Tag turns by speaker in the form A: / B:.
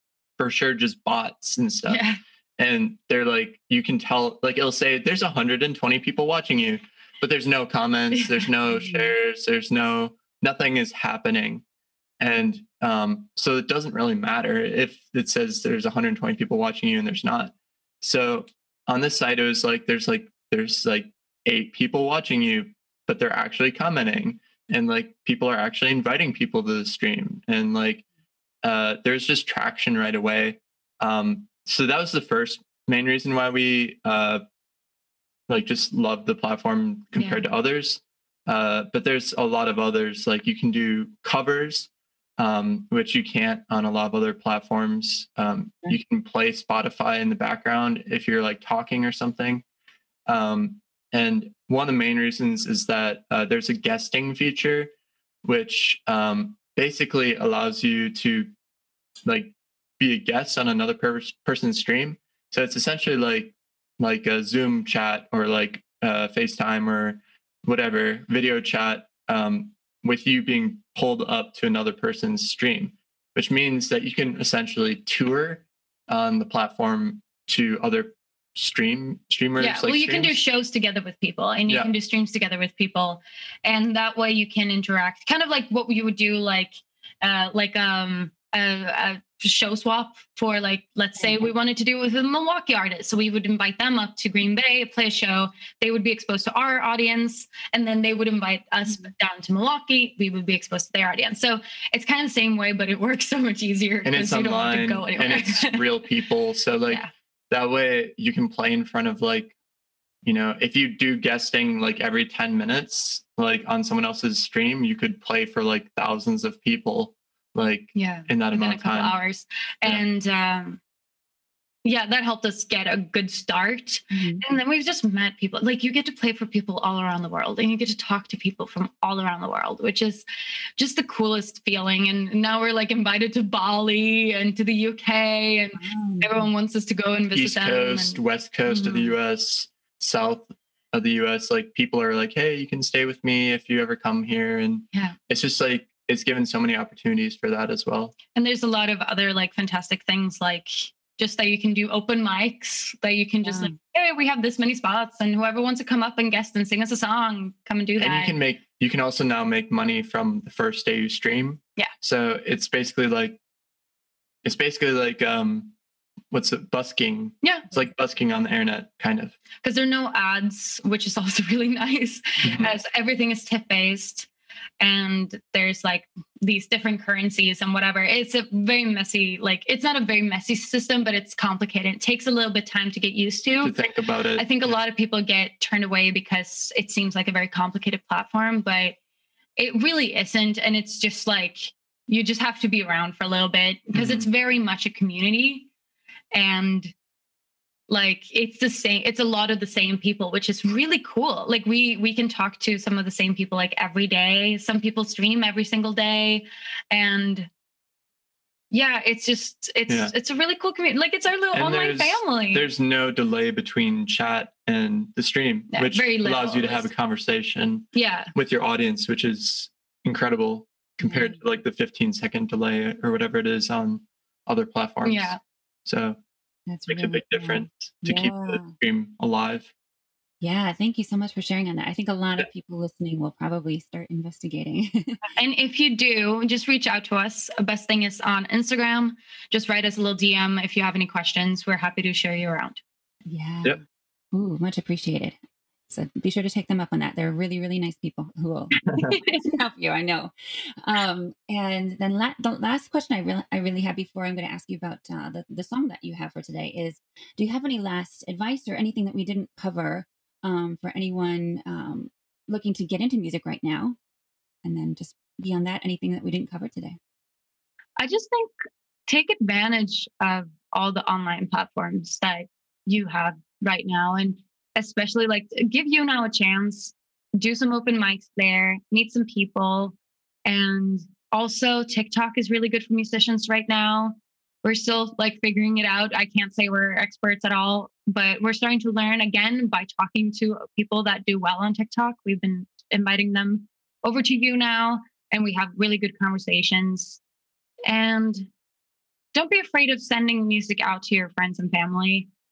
A: for sure just bots and stuff. Yeah. And they're like, you can tell, like it'll say there's 120 people watching you, but there's no comments, there's no shares, there's no, nothing is happening. And um, so it doesn't really matter if it says there's 120 people watching you and there's not. So on this site, it was like there's like there's like eight people watching you, but they're actually commenting and like people are actually inviting people to the stream and like uh, there's just traction right away. Um, so that was the first main reason why we uh, like just love the platform compared yeah. to others. Uh, but there's a lot of others like you can do covers um, which you can't on a lot of other platforms. Um, you can play Spotify in the background if you're like talking or something. Um, and one of the main reasons is that uh, there's a guesting feature, which um, basically allows you to like be a guest on another per- person's stream. So it's essentially like like a Zoom chat or like uh, FaceTime or whatever video chat um, with you being pulled up to another person's stream, which means that you can essentially tour on the platform to other stream streamers
B: yeah
A: like
B: well you
A: streams.
B: can do shows together with people and you yeah. can do streams together with people and that way you can interact kind of like what you would do like uh like um a, a show swap for like let's say we wanted to do it with a milwaukee artist. So we would invite them up to green bay play a show. They would be exposed to our audience and then they would invite us mm-hmm. down to milwaukee. We would be exposed to their audience. So it's kind of the same way but it works so much easier
A: and it's online and it's real people. So like yeah. that way you can play in front of like you know if you do guesting like every 10 minutes like on someone else's stream you could play for like thousands of people like
B: yeah
A: in that amount
B: of time hours yeah. and um yeah that helped us get a good start mm-hmm. and then we've just met people like you get to play for people all around the world and you get to talk to people from all around the world which is just the coolest feeling and now we're like invited to bali and to the uk and mm-hmm. everyone wants us to go and visit
A: East
B: them
A: coast
B: and,
A: west coast mm-hmm. of the mm-hmm. us south of the us like people are like hey you can stay with me if you ever come here and
B: yeah
A: it's just like it's given so many opportunities for that as well.
B: And there's a lot of other like fantastic things like just that you can do open mics that you can just yeah. like hey we have this many spots and whoever wants to come up and guest and sing us a song come and do that
A: and you can make you can also now make money from the first day you stream.
B: Yeah.
A: So it's basically like it's basically like um what's it busking.
B: Yeah.
A: It's like busking on the internet kind of.
B: Because there are no ads which is also really nice mm-hmm. as everything is tip based and there's like these different currencies and whatever. It's a very messy, like it's not a very messy system, but it's complicated. It takes a little bit time to get used to.
A: To think about it.
B: I think a lot of people get turned away because it seems like a very complicated platform, but it really isn't. And it's just like you just have to be around for a little bit because mm-hmm. it's very much a community. And like it's the same it's a lot of the same people which is really cool like we we can talk to some of the same people like every day some people stream every single day and yeah, it's just it's
A: Yeah.
B: it's a really cool community. Like it's our little
A: And
B: online
A: there's-
B: family.
A: There's no delay between chat and the stream,
B: Yeah,
A: which allows you to have a conversation
B: yeah,
A: with your audience, which is incredible compared mm-hmm. to like the 15 second delay or whatever it is on other platforms.
B: Yeah.
A: So
C: That's
A: makes a big
C: cool.
A: difference to keep the
C: Yeah.
A: stream alive.
C: Yeah, thank you so much for sharing on that. I think a lot of people listening will probably start investigating.
B: and if you do, just reach out to us. Best thing is on Instagram. Just write us a little DM if you have any questions. We're happy to share you around.
C: yeah.
A: Yep.
C: Ooh, much appreciated. So be sure to take them up on that. They're really, really nice people who will help you. I know. Um, and then la- the last question I really, I really have before I'm going to ask you about uh, the the song that you have for today is: Do you have any last advice or anything that we didn't cover um, for anyone um, looking to get into music right now? And then just beyond that, anything that we didn't cover today?
B: I just think take advantage of all the online platforms that you have right now. And especially like give YouNow a chance, do some open mics there, meet some people. And also, TikTok is really good for musicians right now. We're still like figuring it out. I can't say we're experts at all, but we're starting to learn again by talking to people that do well on TikTok. We've been inviting them over to YouNow, and we have really good conversations and don't be afraid of sending music out to your friends and family